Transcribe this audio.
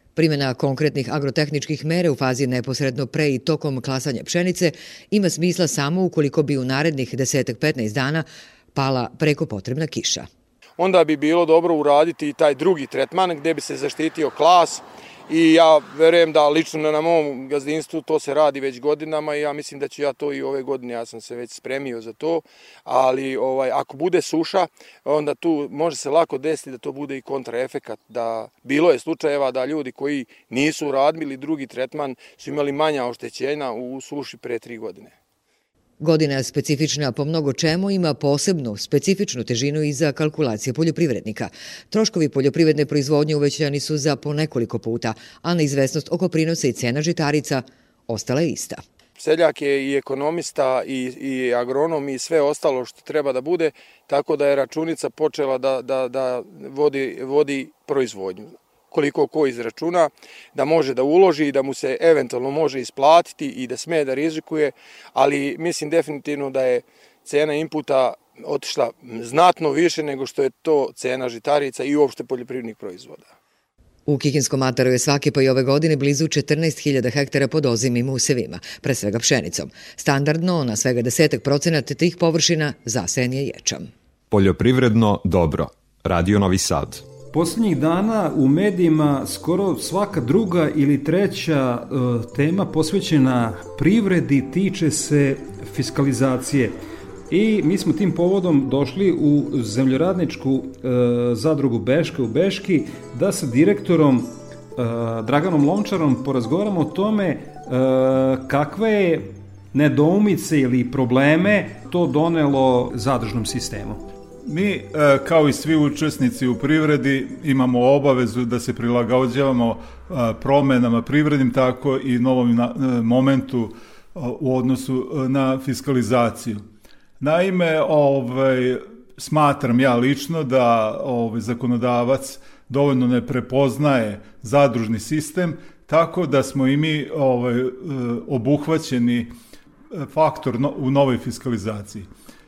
Primjena konkretnih agrotehničkih mere u fazi neposredno pre i tokom klasanja pšenice ima smisla samo ukoliko bi u narednih 10-15 dana pala preko potrebna kiša onda bi bilo dobro uraditi i taj drugi tretman gde bi se zaštitio klas i ja verujem da lično na mom gazdinstvu to se radi već godinama i ja mislim da ću ja to i ove godine, ja sam se već spremio za to, ali ovaj ako bude suša, onda tu može se lako desiti da to bude i kontraefekat, da bilo je slučajeva da ljudi koji nisu uradili drugi tretman su imali manja oštećenja u suši pre tri godine. Godina specifična po mnogo čemu ima posebnu, specifičnu težinu i za kalkulacije poljoprivrednika. Troškovi poljoprivredne proizvodnje uvećani su za po nekoliko puta, a neizvesnost oko prinosa i cena žitarica ostala je ista. Seljak je i ekonomista i, i agronom i sve ostalo što treba da bude, tako da je računica počela da, da, da vodi, vodi proizvodnju koliko ko izračuna, da može da uloži i da mu se eventualno može isplatiti i da sme da rizikuje, ali mislim definitivno da je cena inputa otišla znatno više nego što je to cena žitarica i uopšte poljoprivrednih proizvoda. U Kikinskom ataru je svake pa i ove godine blizu 14.000 hektara pod ozimim usevima, pre svega pšenicom. Standardno, na svega desetak procenata tih površina zasen je ječam. Poljoprivredno dobro. Radio Novi Sad. Poslednjih dana u medijima skoro svaka druga ili treća e, tema posvećena privredi tiče se fiskalizacije. I mi smo tim povodom došli u zemljoradničku e, zadrugu Beška u Beški da sa direktorom e, Draganom Lončarom porazgovaramo o tome kakve je nedoumice ili probleme to donelo zadružnom sistemu. Mi, e, kao i svi učesnici u privredi, imamo obavezu da se prilagođavamo e, promenama privrednim, tako i novom e, momentu u odnosu na fiskalizaciju. Naime, ovaj, smatram ja lično da ovaj, zakonodavac dovoljno ne prepoznaje zadružni sistem, tako da smo i mi ovaj, obuhvaćeni faktor u novoj fiskalizaciji